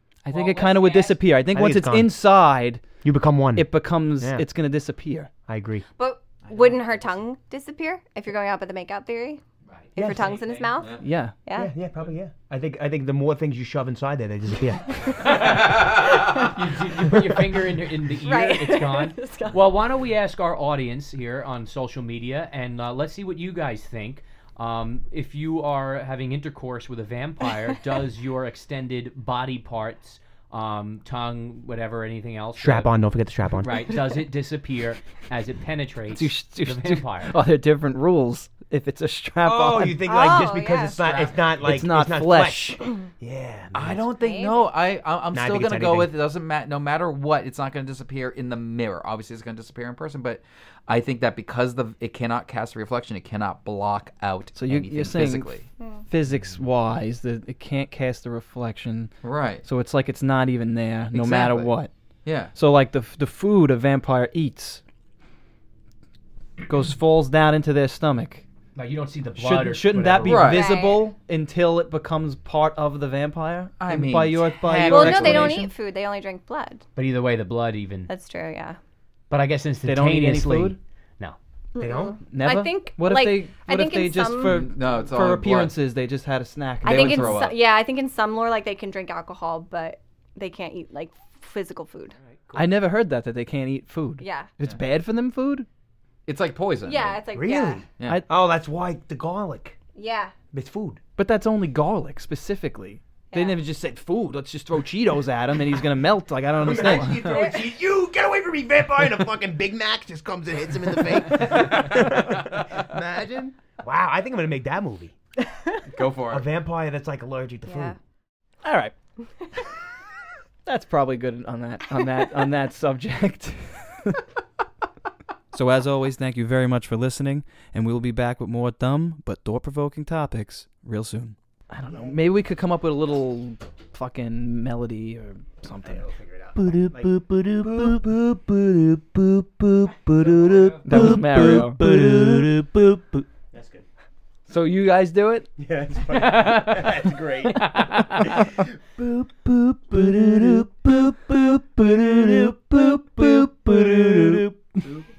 I think it kind of would disappear. I think I think once it's it's, gone. inside, You become one. it becomes Yeah. it's going to disappear. I agree. But wouldn't her tongue disappear if you're going out with the makeup theory? Right. If her tongue's in his mouth? Yeah. Yeah. Yeah, yeah, probably yeah. I think I think the more things you shove inside there, they disappear. You, you put your finger in, in the ear, Right. it's, gone. It's gone. Well, why don't we ask our audience here on social media and uh, let's see what you guys think. Um, if you are having intercourse with a vampire, does your extended body parts, um, tongue, whatever, anything else, strap uh, on. Don't forget the strap on. right? Does it disappear as it penetrates the vampire? Are there different rules if it's a strap Oh, on? you think like just Oh, because yeah. it's not it's not like it's not flesh. Yeah. I don't think no. I I- I'm No, I still think it's gonna go anything. with it doesn't matter. No matter what, it's not gonna disappear in the mirror. Obviously, it's gonna disappear in person, but I think that because the it cannot cast a reflection, it cannot block out. So you, anything you're saying physically, Hmm. physics wise that it can't cast the reflection. right? So it's like it's not even there, no matter Exactly. what. yeah. So like the f- the food a vampire eats goes falls down into their stomach. Like you don't see the blood or Shouldn't, shouldn't that be whatever. Right. visible until it becomes part of the vampire? I And mean, by your by your Well, technically- no, they don't explanation? eat food. They only drink blood. But either way, the blood even. That's true, yeah. But I guess They don't eat any instantaneously. food. No. They don't. Never. I think, What if like, they? I What if think they in just some- for No, it's all for blood. appearances they just had a snack? I They think would in throw some, up. yeah, I think in some lore, like they can drink alcohol, but they can't eat like physical food. I never heard that that they can't eat food. Yeah. It's bad for them food. It's like poison. Yeah, right? it's like yeah, Really? Yeah. I- Oh, that's why the garlic. yeah. It's food. But that's only garlic specifically. They Yeah. never just said food. Let's just throw Cheetos at him and he's gonna melt. Like I don't understand. you get away from me, vampire! And a fucking Big Mac just comes and hits him in the face. Imagine. Wow, I think I'm gonna make that movie. go for A it. vampire that's like allergic to Yeah. food. All right. That's probably good on that on that on that subject. so as always, thank you very much for listening, and we will be back with more dumb but thought-provoking topics real soon. I don't know. Maybe we could come up with a little fucking melody or something. That was Mario. That's good. So you guys do it? Yeah, that's funny. that's great. boop, boop, ba-doo-doo, boop, boop, ba-doo-doo, boop, boop, ba-doo-doo, boop.